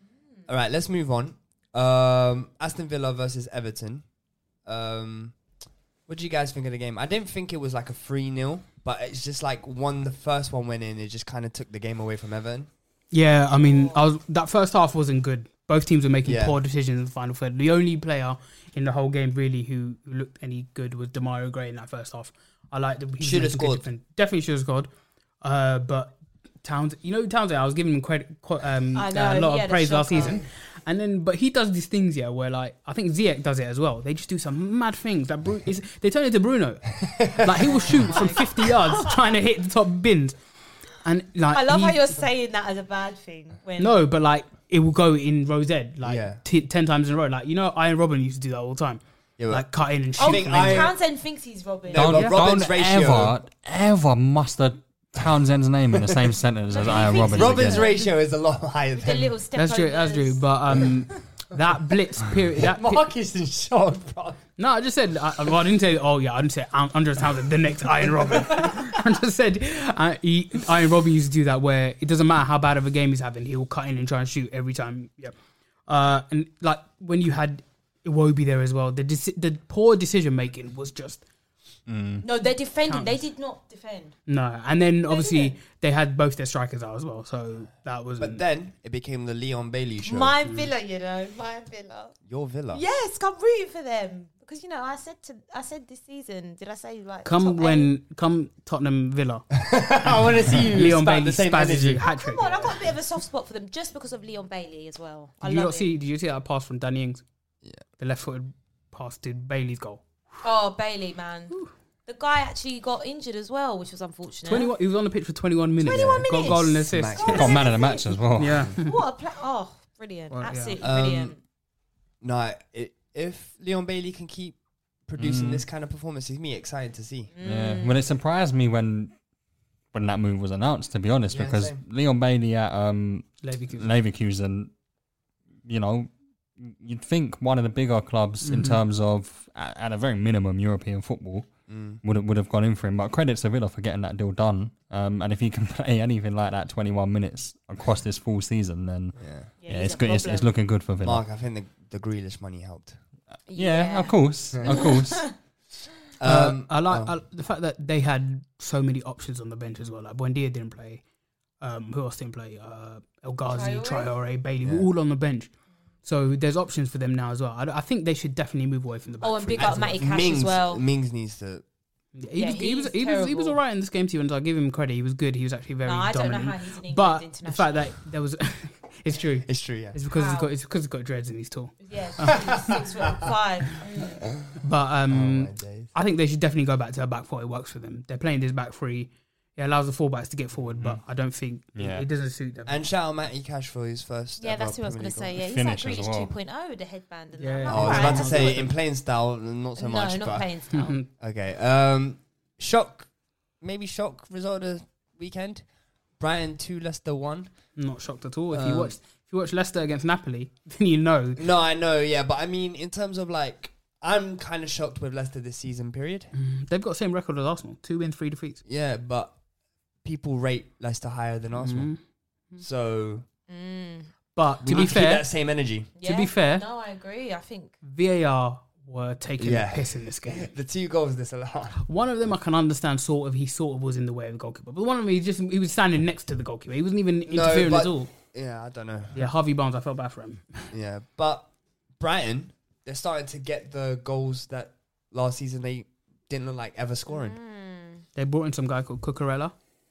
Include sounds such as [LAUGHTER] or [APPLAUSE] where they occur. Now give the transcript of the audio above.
All right, let's move on. Um, Aston Villa versus Everton. Um, what do you guys think of the game? I didn't think it was like a 3 0, but it's just like one, the first one went in, it just kind of took the game away from Everton. Yeah, I mean, I was that first half wasn't good. Both teams were making Yeah. poor decisions in the final third. The only player in the whole game really who who looked any good was Demario Gray in that first half. I like the he Should was have making good scored. defend- Definitely should have scored. Uh, but Towns, you know Towns, I was giving him credit, qu- um, uh, I a know, lot he of had a praise last shocker. season. And then, but he does these things, yeah, where like I think Ziyech does it as well. They just do some mad things. That Bru- is, they turn into [LAUGHS] Bruno. like he will shoot Oh from fifty yards, trying to hit the top bins. And like I love how he- you're saying that as a bad thing. When no, but like it will go in row Z like Yeah. t- ten times in a row. Like you know, Iron Robin used to do that all the time. Yeah, but- like cut in and shoot. oh, think and then- I- Townsend thinks he's Robin. No, Don't, but Robin's don't ratio- ever, ever muster Townsend's name in the same sentence [LAUGHS] as Iron [LAUGHS] Robin. Robin's again. ratio is a lot higher the than little step that's true. That's true. overs. But um, that blitz period. That pe- Marcus is shot, bro. no, I just said. I, well, I didn't say. Oh yeah, I didn't say um, Andres Townsend, the next Iron Robin. [LAUGHS] I just said uh, he, Iron Robin used to do that where it doesn't matter how bad of a game he's having, he'll cut in and try and shoot every time. Yep. Uh, and like when you had Iwobi there as well, the deci- the poor decision making was just No, they're defending. They did not defend. No, and then obviously didn't. they had both their strikers out as well, so that was. But then it became the Leon Bailey show. My Villa, you know, my Villa. Ah. Your Villa. Yes, I'm rooting for them because you know I said to I said this season. Did I say like come top when eight? come Tottenham Villa, [LAUGHS] I want to see you. Leon spout Bailey the same spazzes energy. you hat trick. Come on, I've got a bit of a soft spot for them just because of Leon Bailey as well. I Did you love not him. see? Did you see that pass from Danny Ings? Yeah, the left-footed pass to Bailey's goal. Oh, Bailey, man. The guy actually got injured as well, which was unfortunate. Twenty-one. He was on the pitch for twenty-one minutes. 21 Got minutes. goal and assist. Smack. Got man of the match as [LAUGHS] [LAUGHS] well. Yeah. What a play. Oh, brilliant. Well, yeah. Absolutely Um, brilliant. No, i if Leon Bailey can keep producing this kind of performance, it's me excited to see. Yeah. Well, it surprised me when when that move was announced. To be honest, Yeah, because same. Leon Bailey at um, Leverkusen. Leverkusen, you know, you'd think one of the bigger clubs Mm-hmm. in terms of at, at a very minimum European football Mm. Mm. would have, would have gone in for him. But credit to Villa for getting that deal done. Um, and if he can [LAUGHS] play anything like that, twenty one minutes across this full season, then yeah, he's it's a good. It's, it's problem. looking good for Villa. Mark, I think the, the Grealish money helped. yeah, of course, [LAUGHS] of course. Um, Uh, I like I, the fact that they had so many options on the bench as well. Like Buendia didn't play. Um, who else didn't play? Uh, El Ghazi, Traore? Traore, Bailey, were all on the bench. So there's options for them now as well. I, I think they should definitely move away from the back. Oh, and three big up as Matty well. Cash Mings, as well. Mings needs to. He, Yeah, was, he, was, he's he, was, he was terrible. all right in this game too, and I give him credit. He was good. He was actually very [LAUGHS] No, I don't know dominant. how he's an England but the international. fact that there was, [LAUGHS] it's true. It's true, yeah. It's because he's Wow. got it's because he's got dreads and he's tall. Yeah, she's six foot five. But um, [LAUGHS] days. Oh, mm. I think they should definitely go back to a back four. It works for them. They're playing this back three. It allows the fullbacks to get forward, but I don't think Yeah. it doesn't suit [LAUGHS] them. And shout out Matty Cash for his first. Yeah, ever that's who I was going Premier to say. Yeah, League he's goal. like Grealish 2.0 with the headband and that. Oh, I was about to say in playing style, not so No, much. not but playing Mm-hmm. style. okay. Um, shock, maybe shock result of the weekend. Brighton two, Leicester one. Not shocked at all. If you Um, watched if you watch Leicester against Napoli, [LAUGHS] then you know. No, I know. Yeah, but I mean, in terms of like, I'm kind of shocked with Leicester this season. Period. They've got the same record as Arsenal. Two wins, three defeats. Yeah, but people rate Leicester higher than Arsenal. Mhm. So But we to be need keep fair, that same energy. to be fair, No, I agree. I think. VAR were taking Yeah. the piss in this game. [LAUGHS] The two goals disallowed. One of them I can understand, sort of. He sort of was in the way of the goalkeeper, but one of them he just he was standing next to the goalkeeper. He wasn't even interfering but- at all. Yeah, I don't know. Yeah, Harvey Barnes, I felt bad for him. Yeah, but Brighton, they're starting to get the goals that last season they didn't look like ever scoring. They brought in some guy called Cucurella.